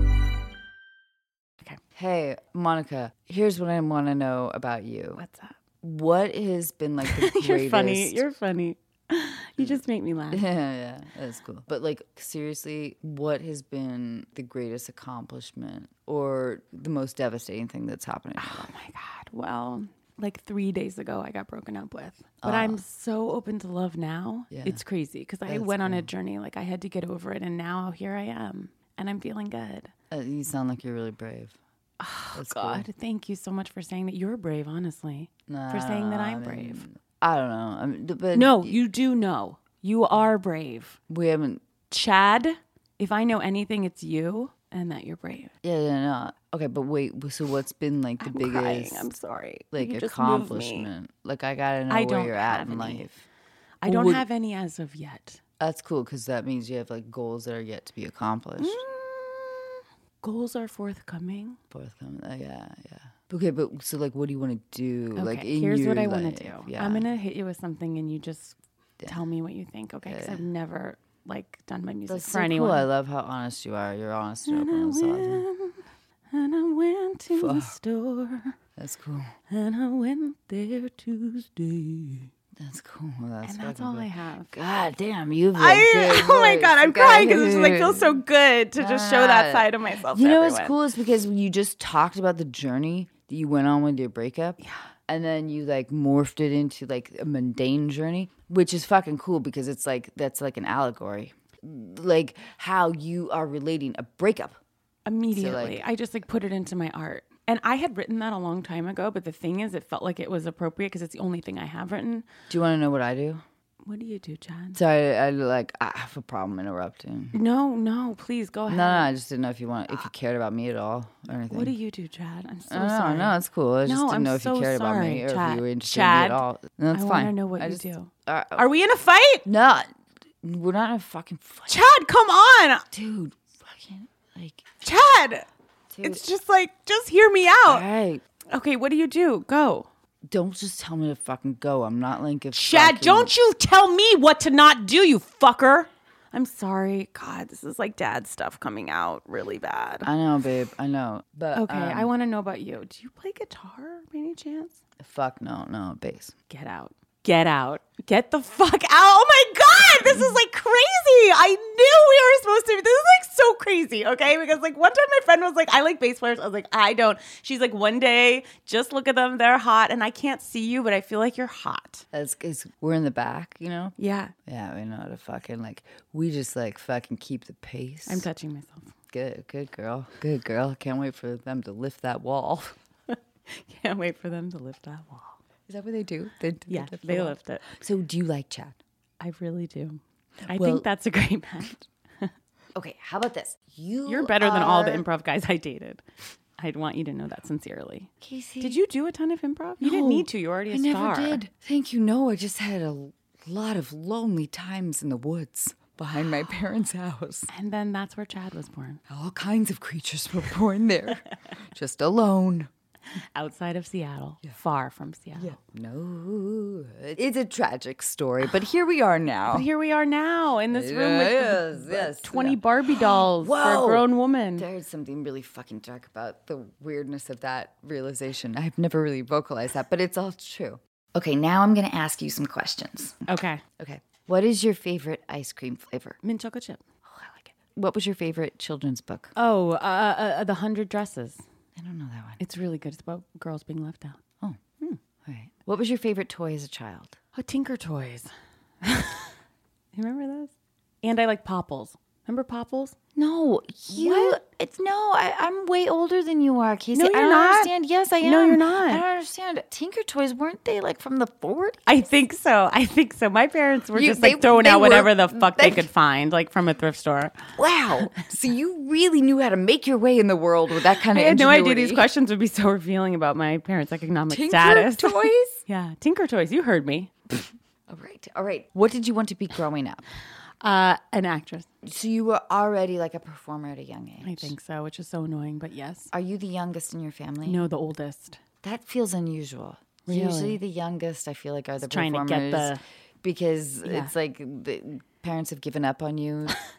Hey, Monica. Here's what I want to know about you. What's up? What has been like the greatest? You're funny. You're funny. You just make me laugh. yeah, that's cool. But like seriously, what has been the greatest accomplishment or the most devastating thing that's happened in your life? Oh my God. Well, like three days ago, I got broken up with. But I'm so open to love now. Yeah. It's crazy because I went on a journey. Like I had to get over it. And now here I am. And I'm feeling good. Uh, you sound like you're really brave. Oh God, thank you so much for saying that you're brave, honestly. for saying that I'm brave. I don't know. I mean, th- but No, you do know. You are brave. we haven't. Chad, if I know anything, it's you and that you're brave. Yeah, yeah, no. Okay, but wait. So what's been like the I'm biggest crying. I'm sorry. like You just moved me. accomplishment? Like I gotta know I where don't you're at have in any. life. I don't Would- have any as of yet. That's cool because that means you have like goals that are yet to be accomplished. Goals are forthcoming. Forthcoming. Uh, yeah, yeah. Okay, but so like, what do you want to do? Okay, like, in here's your what I want to do. Yeah. I'm gonna hit you with something, and you just tell me what you think. Okay, because I've never like done my music That's for so anyone. cool. I love how honest you are. You're honest and open. That's awesome. And I went to the store, That's cool. and I went there Tuesday, That's cool. That's and that's fucking all cool. I have. God damn, you've been I, good oh my voice. god, I'm Good. crying because it just like feels so good to just show that God. side of myself. You to know what's everyone. cool is because when you just talked about the journey that you went on with your breakup, yeah. and then you like morphed it into like a mundane journey, which is fucking cool because it's like that's like an allegory, like how you are relating a breakup. immediately. I just like put it into my art. And I had written that a long time ago, but the thing is, it felt like it was appropriate because it's the only thing I have written. Do you want to know what I do? What do you do, John? So I, I like I have a problem interrupting. No, no, please go No, ahead. no, I just didn't know if you want if you cared about me at all or anything. What do you do, Chad? I'm so I don't know, sorry. Oh, No, it's cool. I just No, didn't I'm know if so you cared about sorry, me or if Chad. you were interested Chad, in me at all. No, that's I fine. wanna know what I you just, do. Uh, Are we in a fight? no, we're not in a fucking fight, Chad, come on. dude. Fucking like, Chad. It's just like, just hear me all out. right. Okay, what do you do? Go. Don't just tell me to fucking go. I'm not like a Chad, fucking- don't you tell me what to not do, you fucker. I'm sorry. God, this is like dad stuff coming out really bad. I know, babe. I know, but Okay, um, I want to know about you. Do you play guitar by any chance? uh, fuck no, no, bass. Get out. Get out. Get the fuck out. Oh my God, this is like crazy. I knew we were supposed to. This is like so crazy, okay? Because like one time my friend was like, I like bass players. I was like, I don't. She's like, one day, just look at them. They're hot. And I can't see you, but I feel like you're hot. That's because we're in the back, you know. Yeah. Yeah, we know how to fucking like. We just like fucking keep the pace. I'm touching myself. good, good girl, good girl. Can't wait for them to lift that wall. Can't wait for them to lift that wall. Is that what they do? They, they Yeah, lift the they wall? lift it. So, do you like Chad? I really do. I Well- think that's a great match. Okay, how about this? You You're better than all the are- improv guys I dated. I'd want you to know that sincerely. Casey. Did you do a ton of improv? You didn't need to. You're already a I star. never did. Thank you. No, I just had a lot of lonely times in the woods behind my parents' house. And then that's where Chad was born, All kinds of creatures were born there, just alone. outside of Seattle, far from Seattle. No, it's a tragic story, but here we are But now. here we are now in this room with Yes, the- yes. 20 Barbie dolls for Whoa. a grown woman. There's something really fucking dark about the weirdness of that realization. I've never really vocalized that, but it's all true. Okay, now I'm going to ask you some questions. Okay. Okay. What is your favorite ice cream flavor? Mint chocolate chip. What was your favorite children's book? Oh, uh, uh, uh, The Hundred Dresses. I don't know that one. It's really good. It's about girls being left out. All right. What was your favorite toy as a child? Oh, Tinker Toys. Remember those? And I like Popples. Remember Popples? No, you. It's no. I, I'm way older than you are, Casey. No, I you're don't not. understand. Yes, I am. No, you're not. I don't understand. Tinker Toys weren't they like from the 40s? I think so. I think so. My parents were You- just they- like throwing they out whatever were- the fuck they they- could find, like from a thrift store. Wow. so you really knew how to make your way in the world with that kind I of. had no idea ingenuity. these questions would be so revealing about my parents' economic Tinker status. Toys? yeah, Tinker Toys. You heard me. All right. All right. What did you want to be growing up? Uh, an actress. So you were already like a performer at a young age. I think so, which is so annoying, but yes. Are you the youngest in your family? No, the oldest. That feels unusual. Usually the youngest I feel like are the trying to performers get the- because it's like the parents have given up on you.